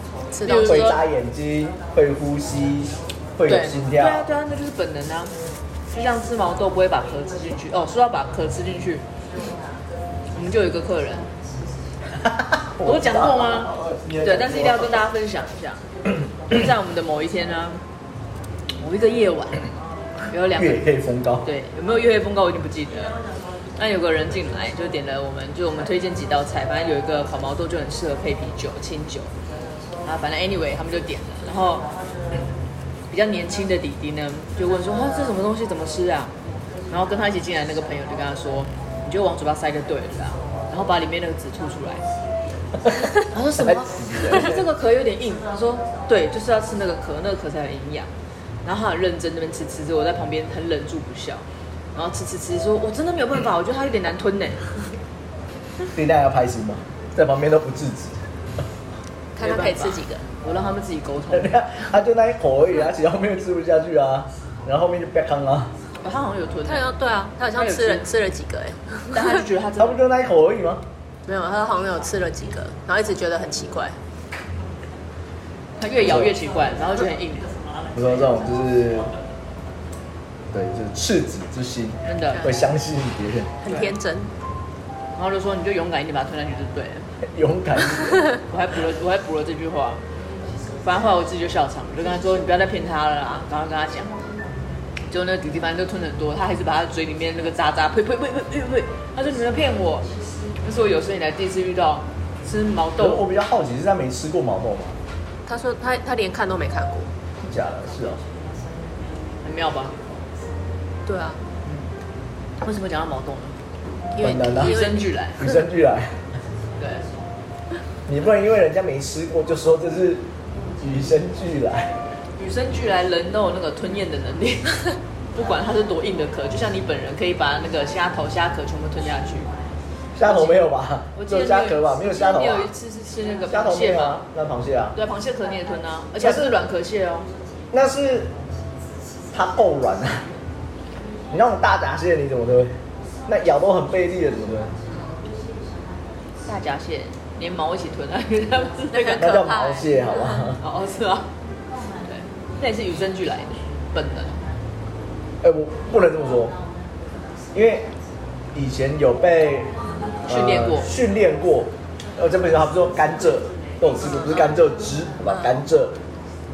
吃比东如西说会眨眼睛，会呼吸，会有心对啊跳，对啊，那就是本能啊。就像吃毛豆不会把壳吃进去，哦，说到把壳吃进去，我们就有一个客 人，我讲过吗？对，但是一定要跟大家分享 一下。就在我们的某一天呢、某一个夜晚，有两个月黑风高。？对，有没有月黑风高我已经不记得了。那有个人进来就点了我们，就我们推荐几道菜，反正有一个烤毛豆就很适合配啤酒、清酒啊，反正 anyway 他们就点了。然后比较年轻的弟弟呢，就问说：“哦，这什么东西怎么吃啊？”然后跟他一起进来那个朋友就跟他说：“你就往嘴巴塞就对了啦，然后把里面那个籽吐出来。”他说什么这个壳有点硬。他说对，就是要吃那个壳，那个壳才有营养。然后他很认真那边吃吃吃，我在旁边很忍住不笑，然后吃吃吃，说我真的没有办 法，我觉得它有点难吞呢。所以大家要拍心吗？在旁边都不制止。 看他可以吃几个。我让他们自己沟通。对啊，他就那一口而已，啊他其他后面吃不下去啊，然后后面就不要康啊，哦他好像有吞他 好欸，像对啊，他好像吃了吃了几个哎、但他就觉得他真他不的就那一口而已吗？没有，他好像有吃了几个，然后一直觉得很奇怪。他越咬越奇怪，然后就很硬，我说这种就是，对，就是赤子之心，真的。会相信别人，很天真，然后就说你就勇敢一点把它吞下去就对了。勇敢一点。我还补了我还补了这句话，反正后来我自己就笑场，我就跟他说你不要再骗他了啦，然后跟他讲。就那个弟弟反正就吞很多，他还是把他嘴里面那个渣渣呸呸呸呸呸呸，他说你们骗我，那是我有生以来第一次遇到吃毛我我豆，比较好奇是他没吃过毛豆吗？他说他他连看都没看过。真假的，是哦。很妙吧？对啊，为什么讲到毛豆呢？因为本能啊与因为生俱来，与生俱来，对，你不能因为人家没吃过就说这是与生俱来。与生俱来人都有那个吞咽的能力，不管它是多硬的壳，就像你本人可以把那个虾头、虾壳全部吞下去。虾头没有吧我？记只得有虾壳吧？没有虾头你啊有一？次是吃那个虾头螃没蟹有吗啊？？那螃蟹啊？对，螃蟹壳你也吞啊，而且还不是软壳蟹哦。那是它够软啊。 你那种大闸蟹你怎么推？那咬都很费力的怎么推？大闸蟹连毛一起吞啊，因为它们是那那个个 那叫可怕毛蟹，好不好？哦，是啊，对，那也是与生俱来的本能。哎、我不能这么说，因为以前有被呃训练过训练过。呃，这边他不是说甘蔗都有吃过，不是甘蔗汁，好吧？嗯甘蔗